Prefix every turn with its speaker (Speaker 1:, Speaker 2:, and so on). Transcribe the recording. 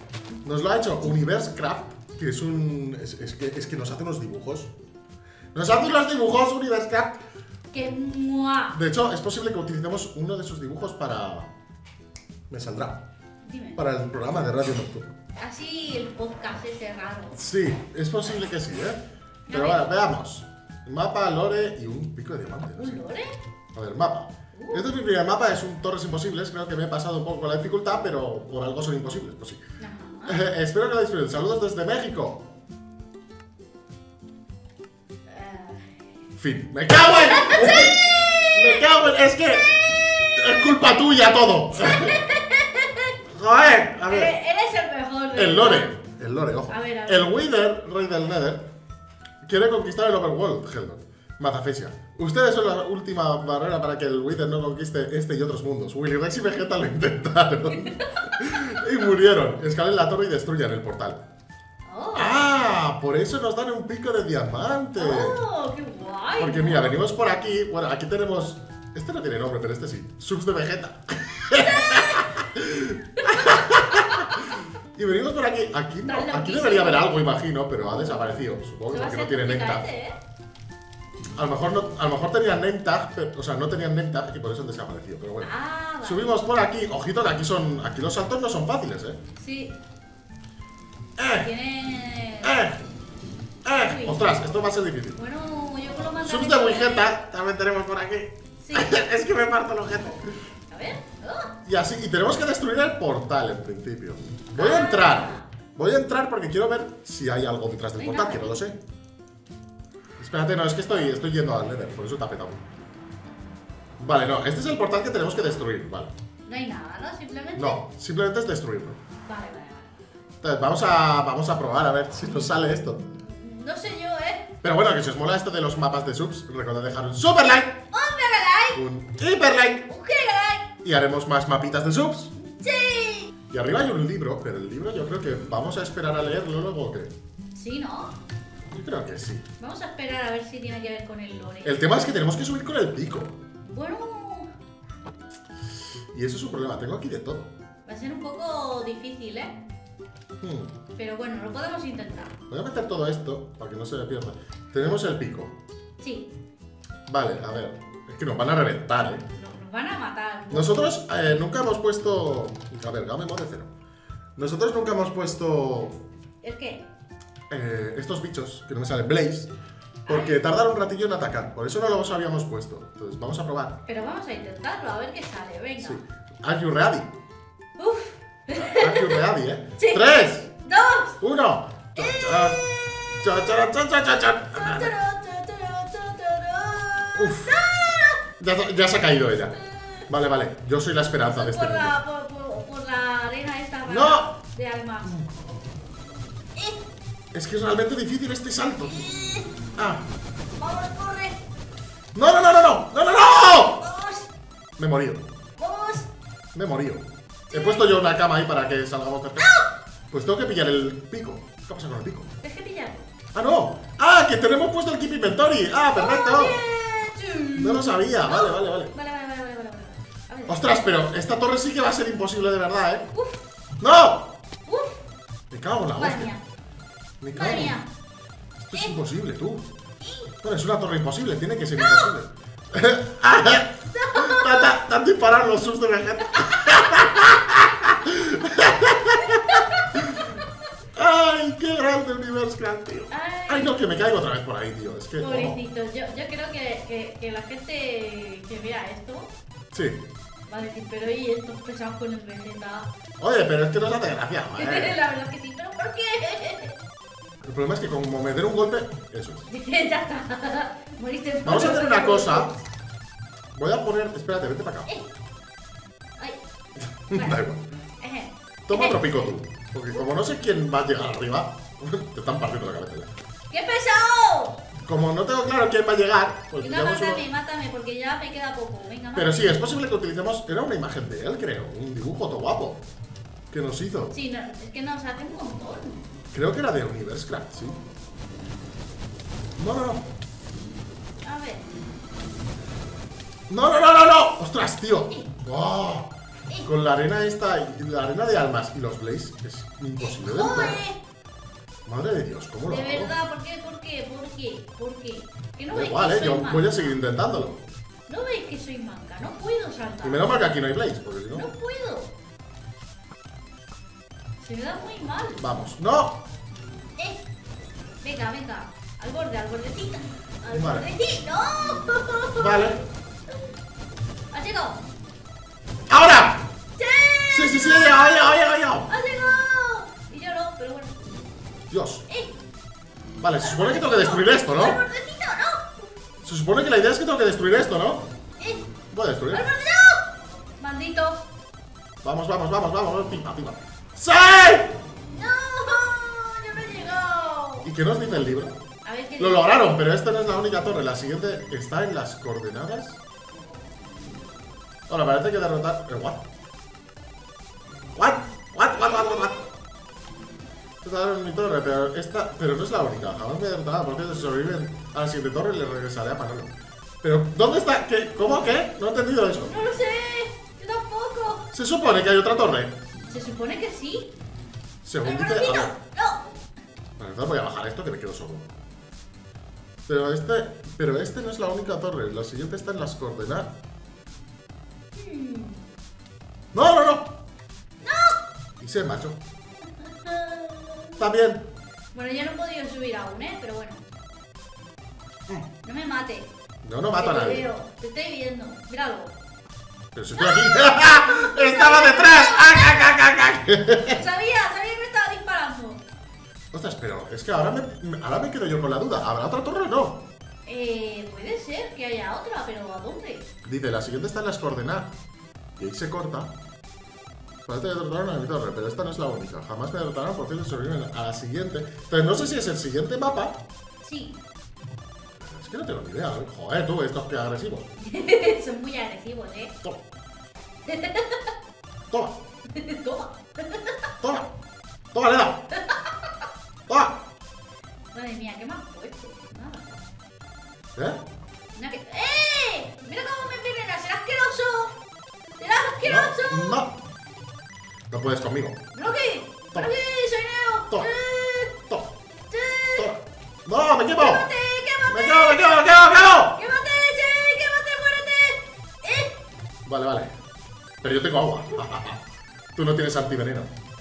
Speaker 1: Nos lo ha hecho Universe Craft, que es un. Es, es que, es que nos hace unos dibujos. Nos hace unos dibujos Universe Craft.
Speaker 2: ¡Qué mua!
Speaker 1: De hecho, es posible que utilicemos uno de sus dibujos para. Me saldrá.
Speaker 2: Dime.
Speaker 1: Para el programa de Radio Nocturno.
Speaker 2: Así el podcast ese raro.
Speaker 1: Sí, es posible que sí, ¿eh? Pero bueno, veamos. Mapa, lore y un pico de diamante. no.
Speaker 2: ¿Un lore?
Speaker 1: A ver, mapa.
Speaker 2: Uh.
Speaker 1: Este es mi primer mapa, es un Torres Imposibles. Creo que me he pasado un poco con la dificultad, pero por algo son imposibles, pues sí. Espero que lo disfruten. Saludos desde México.
Speaker 2: Eh,
Speaker 1: Fin. ¡Me cago en! ¡Me cago en! Es que. Es culpa tuya todo. Joder, a ver.
Speaker 2: eres eres el mejor. de
Speaker 1: El lore. El lore, ojo.
Speaker 2: A ver, a ver.
Speaker 1: El Wither, rey del Nether, quiere conquistar el Overworld, Heldon. Mazafesia. Ustedes son la última barrera para que el Wither no conquiste este y otros mundos. Willy Rex y Vegeta lo intentaron. y murieron. Escalen la torre y destruyan el portal.
Speaker 2: Oh.
Speaker 1: ¡Ah! Por eso nos dan un pico de diamante.
Speaker 2: Oh, qué guay.
Speaker 1: Porque mira, venimos por aquí. Bueno, aquí tenemos. Este no tiene nombre, pero este sí. Subs de Vegeta. y venimos por aquí. Aquí, no, aquí debería haber algo, imagino, pero ha desaparecido. Supongo que porque no tiene tag.
Speaker 2: complicadete, ¿eh?
Speaker 1: A lo mejor, no, a lo mejor tenían name tag, pero- o sea, no tenían name tag y por eso han desaparecido. Pero bueno.
Speaker 2: Ah, vale.
Speaker 1: Subimos por aquí. Ojito que aquí son. Aquí los saltos no son fáciles, ¿eh?
Speaker 2: Sí.
Speaker 1: ¡Eh!
Speaker 2: Tiene.
Speaker 1: ¡Eh! ¡Eh!
Speaker 2: Uy.
Speaker 1: Ostras, esto va a ser difícil.
Speaker 2: Bueno, yo lo más.
Speaker 1: Subs de Wigeta también tenemos por aquí.
Speaker 2: Sí.
Speaker 1: es que me parto el ojete.
Speaker 2: A ver.
Speaker 1: Y así, y tenemos que destruir el portal en principio. Voy a entrar. Voy a entrar porque quiero ver si hay algo detrás del portal, que no lo sé. Espérate, no, es que estoy, estoy yendo al Nether, por eso te ha petado. Vale, no, este es el portal que tenemos que destruir, vale.
Speaker 2: No hay nada, ¿no? Simplemente.
Speaker 1: No, simplemente es destruirlo.
Speaker 2: Vale, vale, vale.
Speaker 1: Entonces, vamos a, vamos a probar a ver si nos sale esto.
Speaker 2: No sé yo, ¿eh?
Speaker 1: Pero bueno, que si os mola esto de los mapas de subs, recordad dejar un super like,
Speaker 2: ¡Un mega like!
Speaker 1: un hiper like
Speaker 2: ¡Un giga like!
Speaker 1: Y haremos más mapitas de subs.
Speaker 2: ¡Sí!
Speaker 1: Y arriba hay un libro, pero el libro yo creo que vamos a esperar a leerlo luego o qué.
Speaker 2: Sí, ¿no?
Speaker 1: Yo creo que sí.
Speaker 2: Vamos a esperar a ver si tiene que ver con el lore.
Speaker 1: El tema es que tenemos que subir con el pico.
Speaker 2: Bueno,
Speaker 1: Y eso es un problema, tengo aquí de todo.
Speaker 2: va a ser un poco difícil, ¿eh?
Speaker 1: Hmm.
Speaker 2: Pero bueno, lo podemos intentar.
Speaker 1: Voy a meter todo esto para que no se me pierda. Tenemos el pico.
Speaker 2: Sí,
Speaker 1: Vale, a ver. Es que nos van a reventar, ¿eh?
Speaker 2: nos, nos van a matar.
Speaker 1: Nosotros eh, nunca hemos puesto... A ver, game mode cero. Nosotros nunca hemos puesto
Speaker 2: ¿El qué?
Speaker 1: eh, estos bichos, que no me salen, Blaze, porque tardaron un ratillo en atacar. Por eso no los habíamos puesto. Entonces, vamos a probar.
Speaker 2: Pero vamos a intentarlo, a ver qué sale. Venga.
Speaker 1: Sí. Are you ready?
Speaker 2: Uf,
Speaker 1: Are you ready, eh?
Speaker 2: Sí.
Speaker 1: ¡Tres!
Speaker 2: dos.
Speaker 1: ¡Uno! Uf. Ya, ya se ha caído ella. Vale, vale. Yo soy la esperanza de este
Speaker 2: por,
Speaker 1: mundo.
Speaker 2: la, por, por, por la arena esta rara
Speaker 1: ¡No!
Speaker 2: de alma.
Speaker 1: Es que es realmente difícil este salto. Ah.
Speaker 2: Vamos, corre.
Speaker 1: ¡No, no, no, no, no! ¡No, no, no!
Speaker 2: Vamos,
Speaker 1: Me he morido.
Speaker 2: vamos.
Speaker 1: Me he morido. He puesto yo una cama ahí para que salgamos cerca. Pues tengo que pillar el pico. ¿Qué pasa con el pico?
Speaker 2: Deje pillar.
Speaker 1: ¡Ah, no! ¡Ah, que tenemos puesto el Keep Inventory! ¡Ah, perfecto! No lo sabía. Vale, vale, vale. Ostras, pero esta torre sí que va a ser imposible de verdad, ¿eh?
Speaker 2: Uf,
Speaker 1: ¡No!
Speaker 2: uf.
Speaker 1: Me cago en la
Speaker 2: Madre
Speaker 1: hostia. Me cago.
Speaker 2: Madre mía.
Speaker 1: Esto es imposible, tú. Bueno, es una torre imposible, tiene que ser imposible. Tanta, tan disparar los subs de Vegeta. ¡Ay, qué grande universo creativo!
Speaker 2: Ay.
Speaker 1: ¡Ay, no, que me caigo otra vez por ahí, tío! Es que.
Speaker 2: Pobrecitos, yo, yo creo que, que, que la gente que vea esto
Speaker 1: Sí.
Speaker 2: Va a decir, pero ¿y estos pesados con el Vegeta?
Speaker 1: Oye, pero es que nos hace gracia, ¿eh?
Speaker 2: la verdad es que sí, pero ¿por qué?
Speaker 1: El problema es que como me den un golpe. Eso es.
Speaker 2: ya está. Moriste
Speaker 1: Vamos a hacer una cosa. Voy a poner. Espérate, vete para acá.
Speaker 2: Eh. Ay.
Speaker 1: Da igual. Toma otro pico tú. Porque como no sé quién va a llegar arriba, te están partiendo la cabeza ya.
Speaker 2: ¡Qué pesado!
Speaker 1: Como no tengo claro quién va a llegar, pues
Speaker 2: Venga,
Speaker 1: pillamos uno.
Speaker 2: mátame, mátame, porque ya me queda poco. Venga,
Speaker 1: Pero
Speaker 2: mátame.
Speaker 1: sí, es posible que utilicemos. Era una imagen de él, creo. Un dibujo todo guapo. Que nos hizo.
Speaker 2: Sí, no, es que nos hace un montón.
Speaker 1: Creo que era de Universe Craft, sí. No, no, no.
Speaker 2: A ver.
Speaker 1: No, no, no, no, no. Ostras, tío. Oh, con la arena esta, y la arena de almas y los blaze es imposible de entrar. Madre de Dios, ¿cómo lo
Speaker 2: De
Speaker 1: hago?
Speaker 2: verdad, ¿por qué? ¿Por qué? ¿Por qué? ¿Por qué? Que no
Speaker 1: Da
Speaker 2: veis
Speaker 1: igual,
Speaker 2: que
Speaker 1: eh,
Speaker 2: soy
Speaker 1: yo voy a seguir intentándolo.
Speaker 2: No veis que soy manca, no puedo saltar.
Speaker 1: Y menos mal que aquí no hay blaze, porque si
Speaker 2: No
Speaker 1: no.
Speaker 2: puedo. Se me da muy mal.
Speaker 1: Vamos. ¡No!
Speaker 2: Eh. Venga, venga. Al borde, al bordecito. Al
Speaker 1: Vale.
Speaker 2: bordecito. ¡No!
Speaker 1: Vale.
Speaker 2: ¡Ha llegado!
Speaker 1: ¡Ahora!
Speaker 2: ¡Sí!
Speaker 1: Sí, sí, sí, ya, ya, ya.
Speaker 2: ¡Ha
Speaker 1: Dios. Vale, se supone que tengo que destruir esto,
Speaker 2: ¡Al
Speaker 1: ¿no? Se supone que la idea es que tengo que destruir esto, ¿no? Voy a destruir.
Speaker 2: ¡Maldito!
Speaker 1: Vamos, vamos, vamos, vamos. Pipa, pipa. ¡Sí!
Speaker 2: ¡No! ¡Yo no he llegado!
Speaker 1: ¿Y qué nos dice el libro?
Speaker 2: A ver qué
Speaker 1: Lo
Speaker 2: dice.
Speaker 1: lograron, pero esta no es la única torre. La siguiente está en las coordenadas. Ahora, parece que derrotar. Eh, what? What? What? What? What? What? Esta es mi torre, pero esta. Pero no es la única. Jamás me derrotará, porque si sobreviven a la siguiente torre le regresaré a Panolo. Pero, ¿dónde está? ¿Qué? ¿Cómo qué? No he entendido eso.
Speaker 2: ¡No lo sé! ¡Yo tampoco!
Speaker 1: Se supone que hay otra torre.
Speaker 2: Se supone que sí.
Speaker 1: Según
Speaker 2: ¡Al
Speaker 1: dice.
Speaker 2: ¡No!
Speaker 1: Vale, entonces voy a bajar esto que me quedo solo. Pero este. Pero este no es la única torre. La siguiente está en las coordenadas.
Speaker 2: Hmm.
Speaker 1: ¡No, no, no! ¡No! Y se macho. Bien.
Speaker 2: Bueno, yo no he podido subir aún, ¿eh? Pero bueno. No me mates.
Speaker 1: Yo no mato a
Speaker 2: Te
Speaker 1: nadie.
Speaker 2: veo, te estoy viendo. Míralo.
Speaker 1: Pero si estoy aquí. ¡Estaba detrás! ¡Ah, ah, ah, ah, ah!
Speaker 2: Sabía, sabía que me estaba disparando.
Speaker 1: Ostras, pero es que ahora me, ahora me quedo yo con la duda. ¿Habrá otra torre o no?
Speaker 2: Eh, puede ser que haya otra, pero ¿a dónde?
Speaker 1: Dice, la siguiente está en las coordenadas. Y ahí se corta. Parece que derrotaron a mi torre, pero esta no es la única. Jamás me derrotaron por fin sobreviven a la siguiente. Entonces no sé si es el siguiente mapa.
Speaker 2: Sí.
Speaker 1: Es que no tengo ni idea. Joder, tú, estos que agresivos.
Speaker 2: Son muy agresivos, ¿eh?
Speaker 1: Toma. Toma.
Speaker 2: Toma.
Speaker 1: Toma. Toma, le he dado. Toma.
Speaker 2: Madre mía, ¿qué has puesto? Nada.
Speaker 1: ¿Eh?
Speaker 2: Que... ¡Eh! ¡Mira cómo me envenena! ¡Será asqueroso! ¡Será asqueroso!
Speaker 1: No, no. No puedes conmigo.
Speaker 2: ¡Bloque!
Speaker 1: Toma.
Speaker 2: ¡Bloque! ¡Soy Neo!
Speaker 1: Toma.
Speaker 2: ¡Eh!
Speaker 1: Toma. ¡No, me quemo!
Speaker 2: ¡Quémate!
Speaker 1: ¡Me
Speaker 2: ¡Quémate!
Speaker 1: quemo, me quemo, me quemo, me quemo!
Speaker 2: ¡Quémate! ¡Sí! ¡Quémate! ¡Muérete! ¡Eh!
Speaker 1: Vale, vale. Pero yo tengo agua. Tú no tienes antiveneno.